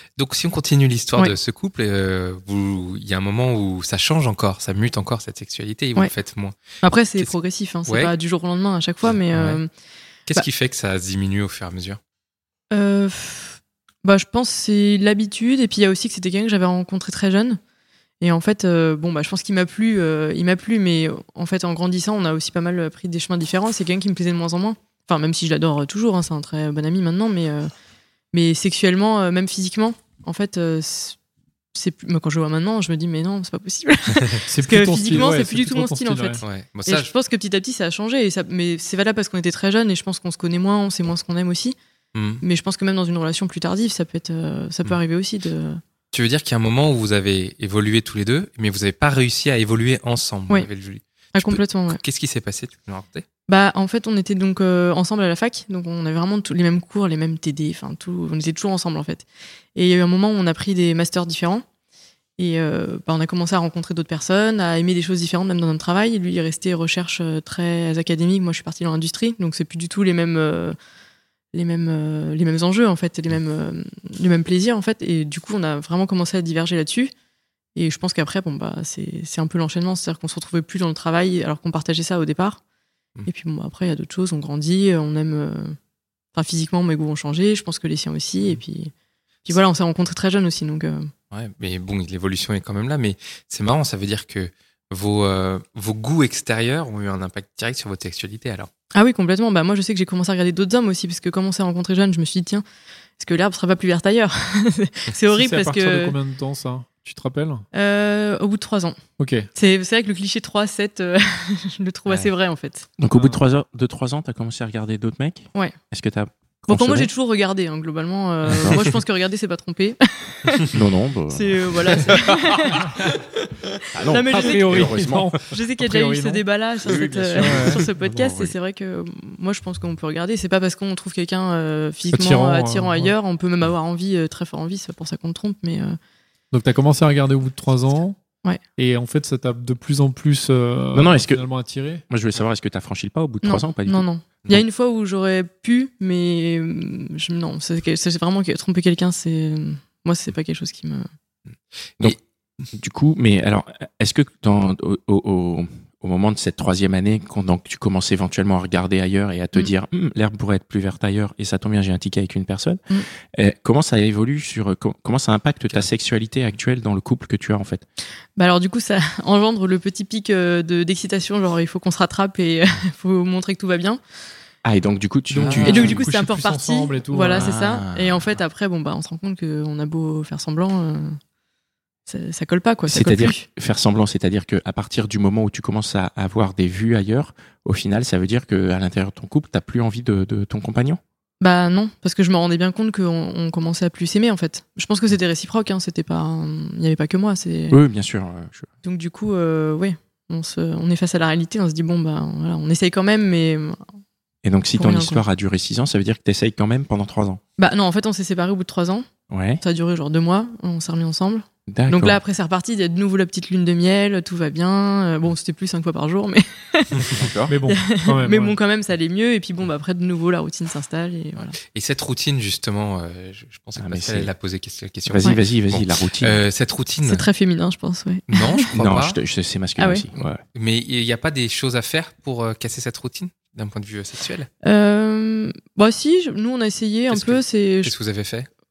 Donc si on continue l'histoire Ouais. de ce couple, euh, vous- il y a un moment où ça change encore, ça mute encore cette sexualité et vous Ouais. le faites moins. après c'est Qu'est-ce- progressif, hein, c'est Ouais. pas du jour au lendemain à chaque fois, mais euh, Qu'est-ce Bah. qui fait que ça diminue au fur et à mesure euh, pff, bah je pense que c'est l'habitude et puis il y a aussi que c'était quelqu'un que j'avais rencontré très jeune. Et en fait, euh, bon, bah, je pense qu'il m'a plu, euh, il m'a plu, mais en fait, en grandissant, on a aussi pas mal pris des chemins différents. C'est quelqu'un qui me plaisait de moins en moins. Enfin, même si je l'adore toujours, hein, c'est un très bon ami maintenant, mais, euh, mais sexuellement, euh, même physiquement, en fait, euh, c'est- c'est plus- moi, quand je le vois maintenant, je me dis, mais non, c'est pas possible. C'est que plus ton style, physiquement, ouais, c'est plus du tout trop mon ton style, en ouais. fait. Ouais. Bon, Et ça, je pense que petit à petit, ça a changé. Et ça, mais c'est valable parce qu'on était très jeunes et je pense qu'on se connaît moins, on sait moins ce qu'on aime aussi. je- Hmm. Mais je pense que même dans une relation plus tardive, ça peut, être, euh, ça peut Mm. arriver aussi de. Tu veux dire qu'il y a un moment où vous avez évolué tous les deux, mais vous n'avez pas réussi à évoluer ensemble. Ouais. avec Julie. À Ah, complètement, ouais. Qu'est-ce qui s'est passé Tu peux nous raconter Bah, en fait, on était donc euh, ensemble à la fac, donc on avait vraiment tous les mêmes cours, les mêmes TD, enfin tout, on était toujours ensemble en fait. Et il y a eu un moment où on a pris des masters différents, et euh, bah, on a commencé à rencontrer d'autres personnes, à aimer des choses différentes même dans notre travail. Et lui, il est resté recherche euh, très académique, moi je suis partie dans l'industrie, donc c'est plus du tout les mêmes. euh, les mêmes, euh, les mêmes enjeux en fait, et les mêmes, euh, les mêmes plaisirs en fait, et du coup on a vraiment commencé à diverger là-dessus. Et je pense qu'après, bon, bah, c'est c'est un peu l'enchaînement. C'est-à-dire qu'on se retrouvait plus dans le travail alors qu'on partageait ça au départ. Mhm. Et puis bon, bah, après, il y a d'autres choses. On grandit, on aime. euh, Enfin, physiquement, mes goûts ont changé. Je pense que les siens aussi. Et puis, puis voilà, on s'est rencontrés très jeunes aussi. Donc, euh, Ouais, mais bon, l'évolution est quand même là, mais c'est marrant, ça veut dire que vos, euh, vos goûts extérieurs ont eu un impact direct sur votre sexualité alors. Ah oui, complètement. Bah, moi, je sais que j'ai commencé à regarder d'autres hommes aussi. Parce que comme on s'est rencontrés jeunes, je me suis dit, tiens, est-ce que l'herbe sera pas plus verte ailleurs C'est horrible Bah, C'est à parce partir de que. combien de temps ça Tu te rappelles euh, au bout de trois ans. Ok. C'est c'est vrai que le cliché 3-7, euh, je le trouve Ouais. assez vrai en fait. Donc euh, au bout de 3 ans, de trois ans, t'as commencé à regarder d'autres mecs Ouais. Est-ce que t'as Bon, pour moi, consommé j'ai toujours regardé, hein, globalement. Euh, moi, je pense que regarder, c'est pas tromper. Non, non. bah, C'est euh, voilà. c'est- ah non. Non, mais je A sais- priori, Heureusement. non. Je sais qu'il y a A déjà eu priori, ce non. débat-là sur, Oui, oui, cette, bien euh, sûr, ouais. sur ce podcast, Bon, oui. et c'est vrai que euh, moi je pense qu'on peut regarder. C'est pas parce qu'on trouve quelqu'un euh, physiquement Attirant, attirant, euh, ouais. ailleurs, on peut même avoir envie, euh, très fort envie, c'est pas pour ça qu'on le trompe, mais euh, Donc t'as commencé à regarder au bout de 3 ans. Ouais. Et en fait, ça t'a de plus en plus euh, Non, non, est-ce que- finalement attiré. Moi, je voulais savoir, est-ce que t'as franchi le pas au bout de 3 ans ou pas du non, tout non. Il y a une fois où j'aurais pu, mais euh, je, non, c'est que- c'est vraiment que tromper quelqu'un, c'est. Moi, c'est pas quelque chose qui me. Du coup, mais alors, est-ce que dans, au, au- au- au moment de cette troisième année, quand donc, tu commences éventuellement à regarder ailleurs et à te Mm. dire Hum, l'herbe pourrait être plus verte ailleurs et ça tombe bien, j'ai un ticket avec une personne, Mm. euh, comment ça évolue sur euh, com- comment ça impacte ta sexualité actuelle dans le couple que tu as en fait Bah alors du coup ça engendre le petit pic euh, de d'excitation genre il faut qu'on se rattrape et il faut montrer que tout va bien Ah et donc du coup tu, Donc, tu- et donc vous du coup couchez c'est un peu plus reparti ensemble et tout, voilà ouais. c'est ça Ah. et en fait après bon bah on se rend compte qu'on a beau faire semblant euh, ça, ça colle pas quoi ça colle c'est-à-dire plus. faire semblant, c'est-à-dire que à partir du moment où tu commences à avoir des vues ailleurs, au final, ça veut dire que à l'intérieur de ton couple, t'as plus envie de, de ton compagnon. bah non parce que je me rendais bien compte qu'on on commençait à plus s'aimer en fait je pense que c'était réciproque hein, c'était pas euh, il n'y avait pas que moi c'est Oui, bien sûr. euh, je- donc du coup euh, ouais on se on est face à la réalité on se dit bon bah voilà on essaye quand même mais Et donc si Pour ton rien histoire a duré 6 ans, ça veut dire que t'essayes quand même pendant 3 ans. bah non en fait on s'est séparés au bout de trois ans Ouais. ça a duré genre deux mois on s'est remis ensemble D'accord. Donc là, après, c'est reparti. Il y a de nouveau la petite lune de miel, tout va bien. Euh, Bon, c'était plus cinq fois par jour, mais, D'accord. Mais bon, quand même. mais ouais. bon, quand même, ça allait mieux. Et puis bon, bah, après, de nouveau, la routine s'installe. Et voilà. Et cette routine justement, euh, je, je pensais Ah, que mais Pascal c'est- elle a posé que- la question. Vas-y, Ouais. vas-y, vas-y, Bon. la routine. Euh, cette routine, C'est très féminin, je pense, ouais. non, je crois non, pas. je, te- je- c'est masculin Ah ouais aussi. ouais. Mais il n'y a pas des choses à faire pour euh, casser cette routine d'un point de vue euh, sexuel. Euh, bah si, je- nous, on a essayé un Qu'est-ce peu. que- C'est Qu'est-ce que vous avez fait